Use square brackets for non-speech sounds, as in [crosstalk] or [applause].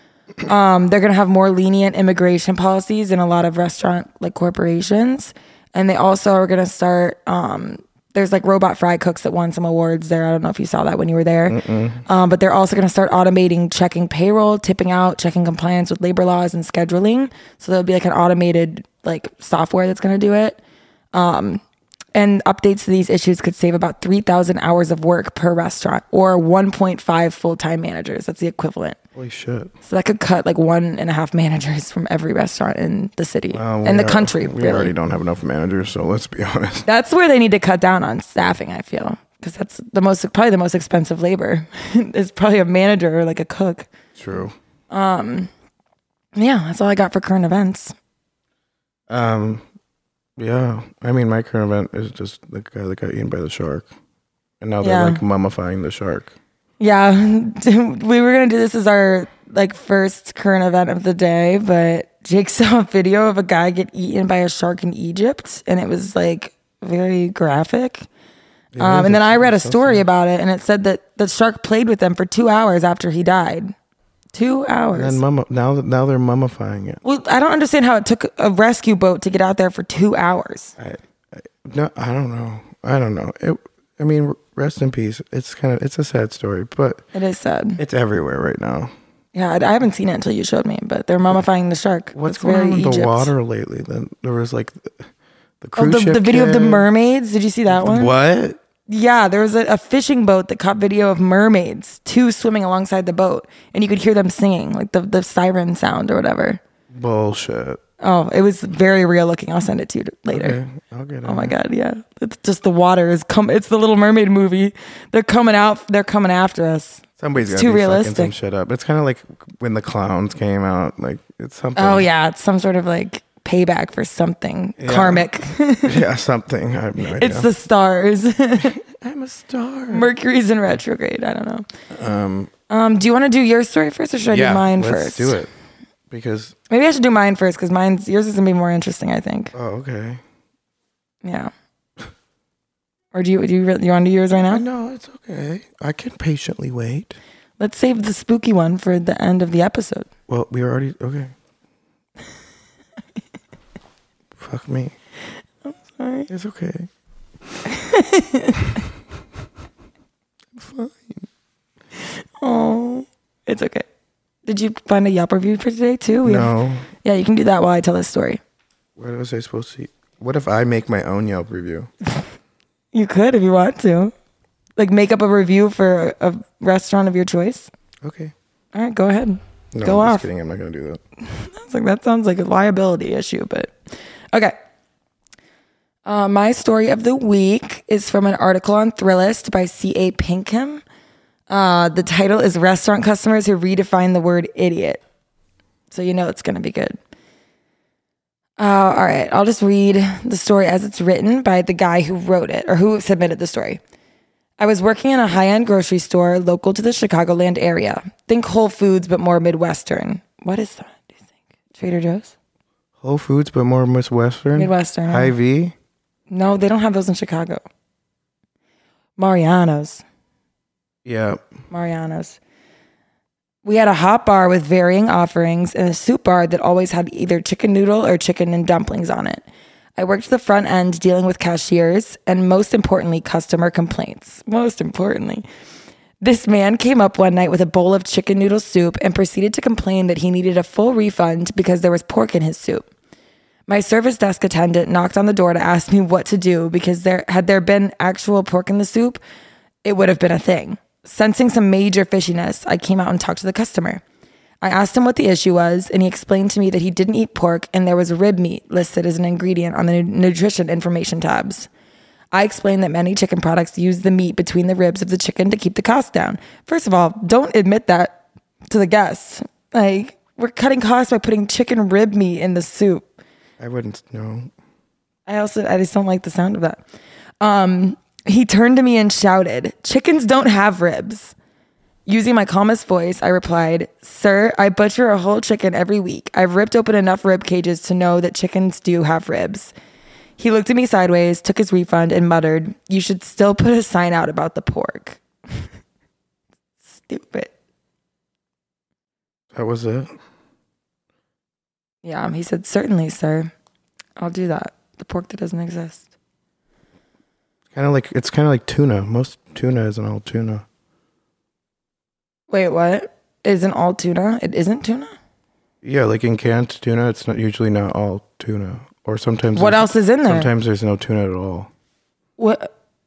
Um, they're gonna have more lenient immigration policies in a lot of restaurant like corporations, and they also are gonna start. Um, there's like robot fry cooks that won some awards there. I don't know if you saw that when you were there, um, but they're also gonna start automating checking payroll, tipping out, checking compliance with labor laws and scheduling. So there'll be like an automated like software that's gonna do it. Um, and updates to these issues could save about 3,000 hours of work per restaurant or 1.5 full time managers. That's the equivalent. Holy shit. So that could cut like one and a half managers from every restaurant in the city Um, and we the are- country. We really. already don't have enough managers, so let's be [laughs] honest. That's where they need to cut down on staffing. I feel because that's the most probably the most expensive labor [laughs] is probably a manager or like a cook. True. Yeah, that's all I got for current events. Um, yeah. I mean, my current event is just the guy that got eaten by the shark, and now Yeah. they're like mummifying the shark. Yeah, [laughs] we were gonna do this as our like first current event of the day, but Jake [laughs] saw a video of a guy get eaten by a shark in Egypt, and it was like very graphic. Um, and then I read a story about it, and it said that the shark played with them for two hours after he died. Two hours. And mumma, now that now they're mummifying it. well, I don't understand how it took a rescue boat to get out there for two hours. I, I no, I don't know. I don't know. It. I mean, rest in peace. It's kind of it's a sad story, but It is sad. it's everywhere right now. Yeah, I, I haven't seen it until you showed me, but they're mummifying the shark. What's It's going very on with the Egypt. water lately? Then there was like the, the Oh, cruise the, ship the video of the kid. mermaids. Did you see that one? What? Yeah, there was a, a fishing boat that caught video of mermaids, two swimming alongside the boat, and you could hear them singing, like the, the siren sound or whatever. Bullshit. Oh, it was very real looking. I'll send it to you later. Okay, I'll get it. Oh my god, yeah. It's just the water is come it's the little mermaid movie. They're coming out they're coming after us. Somebody's It's gonna too be fucking some realistic. shit up. It's kind of like when the clowns came out. Like it's something. Oh yeah, it's some sort of like payback for something [laughs] karmic. [laughs] yeah, something. I have no idea. it's the stars. [laughs] I'm a star. Mercury's in retrograde. I don't know. um, Um, do you want to do your story first or should I yeah, do mine let's first? do it because Maybe I should do mine first because mine's yours is gonna be more interesting, I think. oh okay. Yeah. Or do you do you, re- you want to do yours right now? No, it's okay. I can patiently wait. Let's save the spooky one for the end of the episode. Well, we were already okay. [laughs] Fuck me. All right. It's okay. fine. Oh, it's okay. Did you find a Yelp review for today too? We have- No. Oh, yeah, you can do that while I tell this story. What was I supposed to? What if I make my own Yelp review? You could if you want to. Like make up a review for a, a restaurant of your choice. Okay. All right, go ahead. No, Go I'm off. just kidding. I'm not gonna do that. It's like that sounds like a liability issue, but okay. Uh, my story of the week is from an article on Thrillist by C.A. Pinkham. Uh, the title is Restaurant Customers Who Redefine the Word Idiot. So you know it's going to be good. Uh, all right, I'll just read the story as it's written by the guy who wrote it or who submitted the story. I was working in a high end grocery store local to the Chicagoland area. Think Whole Foods, but more Midwestern. What is that, do you think? Trader Joe's? Whole Foods, but more Midwestern. Midwestern. huh? Ivy. No, they don't have those in Chicago. Mariano's. Yeah. Mariano's. We had a hot bar with varying offerings and a soup bar that always had either chicken noodle or chicken and dumplings on it. I worked the front end dealing with cashiers and most importantly, customer complaints. Most importantly, this man came up one night with a bowl of chicken noodle soup and proceeded to complain that he needed a full refund because there was pork in his soup. My service desk attendant knocked on the door to ask me what to do because there had there been actual pork in the soup, it would have been a thing. Sensing some major fishiness, I came out and talked to the customer. I asked him what the issue was, and he explained to me that he didn't eat pork and there was rib meat listed as an ingredient on the nu- nutrition information tabs. I explained that many chicken products use the meat between the ribs of the chicken to keep the cost down. First of all, don't admit that to the guests. Like, we're cutting costs by putting chicken rib meat in the soup. I wouldn't know. I also I just don't like the sound of that. Um, he turned to me and shouted, "Chickens don't have ribs." Using my calmest voice, I replied, "Sir, I butcher a whole chicken every week. I've ripped open enough rib cages to know that chickens do have ribs." He looked at me sideways, took his refund, and muttered, "You should still put a sign out about the pork." [laughs] Stupid. That was it. Yeah, he said, "Certainly, sir. I'll do that. The pork that doesn't exist." Kind of like it's kind of like tuna. Most tuna is an old tuna. Wait, what? Isn't all tuna? It isn't tuna. Yeah, like in canned tuna, it's not usually not all tuna. Or sometimes What there's- else is in there? Sometimes there's no tuna at all. What